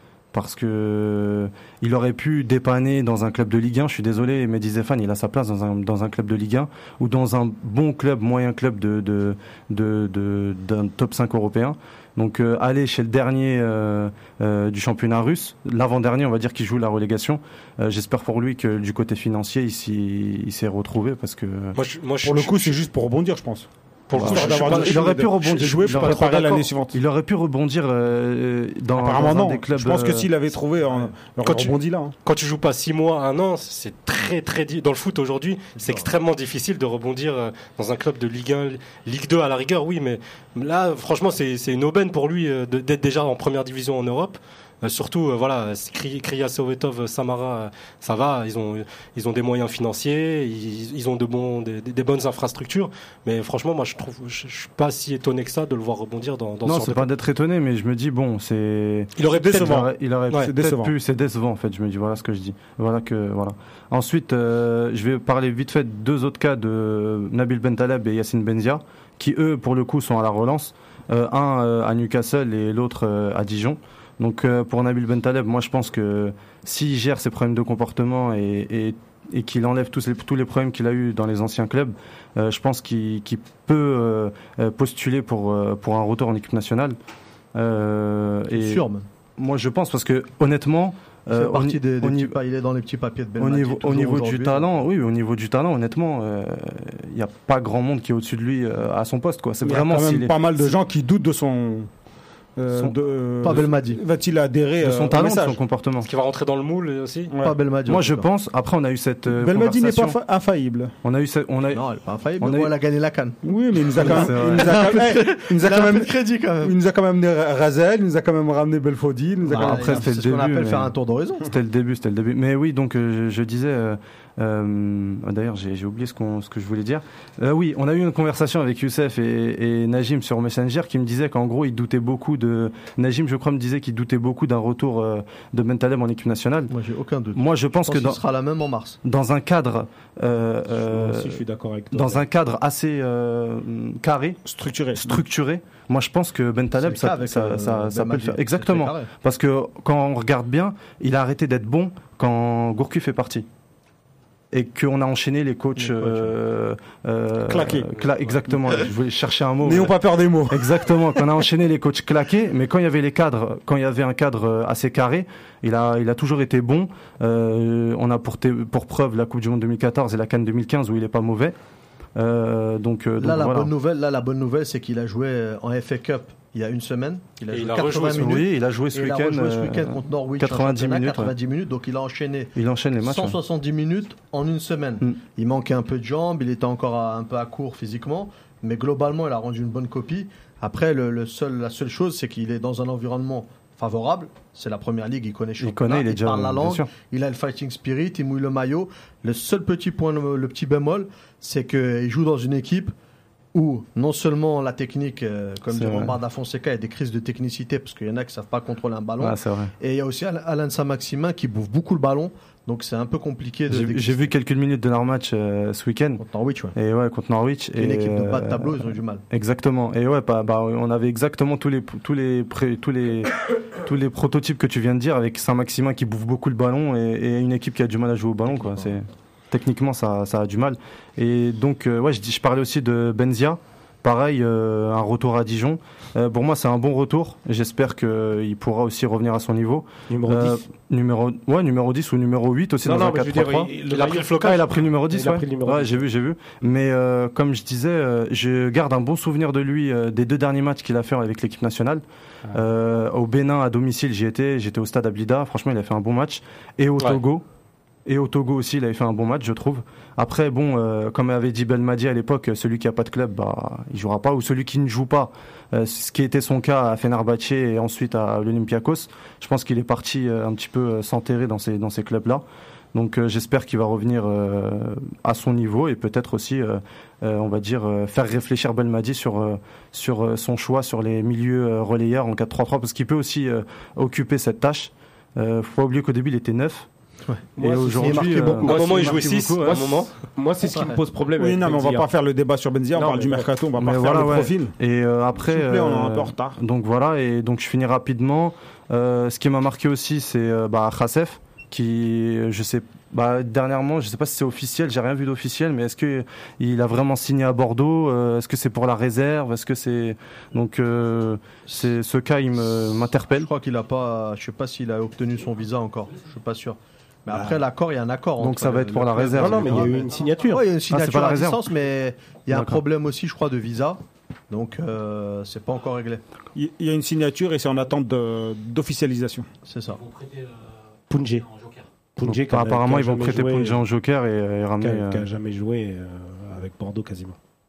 parce que euh, il aurait pu dépanner dans un club de Ligue 1. Je suis désolé, Mehdi Zéphane, il a sa place dans un, dans un club de Ligue 1 ou dans un bon club, moyen club de, de, de, de- d'un top 5 européen. Donc euh, aller chez le dernier euh, euh, du championnat russe, l'avant-dernier, on va dire, qui joue la relégation. Euh, j'espère pour lui que du côté financier, il, s'y- il s'est retrouvé parce que. Moi, je, moi, je- Pour le je- coup, c'est juste pour rebondir, je pense. pour le coup, je- je suis d'avoir pas- le- il aurait pu de rebondir. jouer il pour aurait- préparer d'accord. l'année suivante. Il aurait pu rebondir euh, dans, Apparemment, dans un non. des clubs. je pense que euh, s'il avait trouvé, on Quand aurait tu- rebondi là. hein. quand tu joues pas six mois, un an, c'est très très di- dans le foot aujourd'hui, c'est extrêmement difficile de rebondir euh, dans un club de Ligue 1, Ligue 2 à la rigueur, oui, mais là, franchement, c'est c'est une aubaine pour lui euh, de- d'être déjà en première division en Europe. Euh, surtout, euh, voilà, c'est Kri- Kria Sovetov, euh, Samara, euh, ça va, ils ont, ils ont des moyens financiers, ils, ils ont de bons, des, des- des bonnes infrastructures, mais franchement, moi, je trouve, je, je suis pas si étonné que ça de le voir rebondir dans. dans ce Non, genre c'est de- pas d'être étonné, mais je me dis bon, c'est. Il aurait peut-être Il aurait, il aurait Ouais, peut-être décevant. pu, c'est décevant en fait. Je me dis voilà ce que je dis. Voilà que voilà. Ensuite, euh, je vais parler vite fait de deux autres cas de Nabil Bentaleb et Yacine Benzia, qui eux pour le coup sont à la relance. Euh, un euh, à Newcastle et l'autre euh, à Dijon. Donc euh, pour Nabil Bentaleb, moi je pense que s'il gère ses problèmes de comportement et, et- et qu'il enlève tous les, tous les problèmes qu'il a eu dans les anciens clubs, euh, je pense qu'il qu'il peut euh, euh, postuler pour, euh, pour un retour en équipe nationale. Euh, et Sûr, même. moi, je pense parce que honnêtement, Il euh, fait au partie ni- des, des au petits niveau- pas- il est dans les petits papiers de au Belmadi niveau, au toujours niveau du aujourd'hui. talent, oui, au niveau du talent, honnêtement, euh, il n'y a pas grand monde qui est au-dessus de lui euh, à son poste, quoi. C'est Il y a vraiment quand s'il même est- pas mal de gens qui doutent de son. euh, Son- de- euh, Pas Belmadi. Va-t-il adhérer de euh, son au talent, de message son comportement. Qui va rentrer dans le moule euh, aussi Ouais. Pas Belmadi. en Moi, tout je cas. pense. Après, on a eu cette euh, Belmadi n'est pas conversation. fa- infaillible. On a eu, ce- on a. Non, elle est pas infaillible. On mais a bon, eu- elle a gagné la canne. Oui, mais il nous a quand c'est même. vrai. Il nous a quand même. eh, il nous a quand même- crédit quand il nous a quand même amené Razel, il nous a quand même ramené Belfodil, il nous a quand Ah, même- après, c'était c'est le ce qu'on début, appelle mais- faire un tour d'horizon. C'était le début, c'était le début. Mais oui, donc euh, je, je disais. euh, euh, D'ailleurs, j'ai j'ai oublié ce, qu'on- ce que je voulais dire. Euh, oui, on a eu une conversation avec Youssef et, et Najim sur Messenger qui me disait qu'en gros, il doutait beaucoup de de Najim, je crois, me disait qu'il doutait beaucoup d'un retour euh, de Bentaleb en équipe nationale. Moi, j'ai aucun doute. Moi, je pense que qu'il dans, sera la même en mars. dans un cadre, euh, Moi euh, Ah, aussi, je suis d'accord avec toi. dans un cadre assez euh, carré, Structuré. structuré, moi, je pense que Bentaleb, C'est le cas ça, avec, ça- euh, ça- ça Ben peut le faire. Mahdi. Exactement. C'est carré. Parce que quand on regarde bien, il a arrêté d'être bon quand Gourcuff est parti. Et qu'on a enchaîné les coachs. Les coachs, euh, euh, Claqués. cla- exactement, je voulais chercher un mot. N'ayons pas peur des mots. Exactement, qu'on a enchaîné les coachs claqués, mais quand il y avait les cadres, quand il y avait un cadre euh, assez carré, il a, il a toujours été bon. Euh, on a pour, té- pour preuve la Coupe du Monde 2014 et la Cannes 2015 où il n'est pas mauvais. Euh, donc, euh, donc Là, la voilà. bonne nouvelle, là, la bonne nouvelle, c'est qu'il a joué euh, en FA Cup il y a une semaine. Il a Et joué il a 80 rejoué ce minutes. Oui, il a joué Et ce il a week-end. rejoué ce euh, week-end contre Norwich. en 90 championnat, minutes, ouais. 90 minutes, donc il a enchaîné il enchaîne les matchs. hein. ouais. 170 minutes en une semaine. Mm. Il manquait un peu de jambes, il était encore à- un peu à court physiquement, mais globalement, il a rendu une bonne copie. Après, le, le seul, la seule chose, c'est qu'il est dans un environnement favorable. C'est la première ligue, il connaît le Il championnat, connaît, il est déjà. parle la bien langue, sûr. il a le fighting spirit, il mouille le maillot. Le seul petit point, le petit bémol, c'est qu'il joue dans une équipe où non seulement la technique, euh, comme C'est dit vrai. Rombarda Fonseca, il y a des crises de technicité, parce qu'il y en a qui ne savent pas contrôler un ballon. Ah, c'est vrai. Et il y a aussi Al- Alan Saint-Maximin qui bouffe beaucoup le ballon, donc c'est un peu compliqué de. J'ai j'ai vu quelques minutes de leur match euh, ce week-end. Contre Norwich, ouais. Et ouais, contre Norwich. Une et, équipe de bas de euh, tableau, ils ont eu du mal. Exactement. Et ouais, bah, bah, on avait exactement tous les tous les pré- tous les tous les prototypes que tu viens de dire avec Saint-Maximin qui bouffe beaucoup le ballon et, et une équipe qui a du mal à jouer au ballon quoi. C'est techniquement ça, ça a du mal. Et donc euh, ouais, je dis- je parlais aussi de Benzia. Pareil, euh, un retour à Dijon. Euh, pour moi, c'est un bon retour. J'espère qu'il pourra aussi revenir à son niveau. numéro Euh, 10. numéro, ouais, numéro 10 ou numéro 8 aussi dans un 4-3-3. il, Il a pris le Ah, il flocage. a pris le numéro 10, Il a ouais. pris le numéro Ouais, 10. j'ai vu, j'ai vu. Mais euh, comme je disais, euh, je garde un bon souvenir de lui euh, des deux derniers matchs qu'il a fait avec l'équipe nationale. Ah. Euh, au Bénin, à domicile, j'y étais. J'étais au stade Ablida. Franchement, il a fait un bon match. Et au Ouais. Togo. Et au Togo aussi, il avait fait un bon match, je trouve. Après, bon, euh, comme avait dit Belmadi à l'époque, celui qui a pas de club, bah, il jouera pas. Ou celui qui ne joue pas, euh, ce qui était son cas à Fenerbahce et ensuite à l'Olympiakos, je pense qu'il est parti euh, un petit peu euh, s'enterrer dans ces, dans ces clubs-là. Donc euh, j'espère qu'il va revenir euh, à son niveau et peut-être aussi, euh, euh, on va dire, euh, faire réfléchir Belmadi sur, euh, sur euh, son choix sur les milieux euh, relayeurs en 4-3-3 parce qu'il peut aussi euh, occuper cette tâche. Euh, faut pas oublier qu'au début il était neuf. Moi, et si- aujourd'hui, euh, il marquait beaucoup. À un moment, il marquait jouait 6. beaucoup, À hein. ouais. un moment. Moi, c'est ce qui me pose problème. Oui, avec non, mais on va Benzia. pas faire le débat sur Benzia, on Non, parle mais du ouais. mercato, on va hein. Mais pas faire voilà, le ouais. profil. Et euh, après, S'il vous plaît, on est un euh, peu en retard. Donc voilà, et donc je finis rapidement. Euh, ce qui m'a marqué aussi, c'est euh, bah, Khacef, qui, euh, je sais, bah, dernièrement, je sais pas si c'est officiel, j'ai rien vu d'officiel, mais est-ce que il a vraiment signé à Bordeaux Euh, Est-ce que c'est pour la réserve Est-ce que c'est donc euh, c'est ce cas, il me- Je m'interpelle. crois qu'il a pas. Je sais pas s'il a obtenu son visa encore. Je suis pas sûr. Mais après l'accord, il y a un accord. Bah. Donc entre ça va le- être pour la le club- réserve. Ah, Non, non, mais il y a eu Ouais, une signature. Ouais, il y a une pas signature la à réserve. distance, mais il y a un D'accord. problème aussi, je crois, de visa. Donc euh, c'est pas encore réglé. Il il y a une signature et c'est en attente de- d'officialisation. C'est ça. Punjé. Punjé, Donc, qui a- qui apparemment, a ils vont jamais prêter joué, Punja en joker et, et qui ramener. a- euh, qui a jamais joué euh, avec Bordeaux quasiment.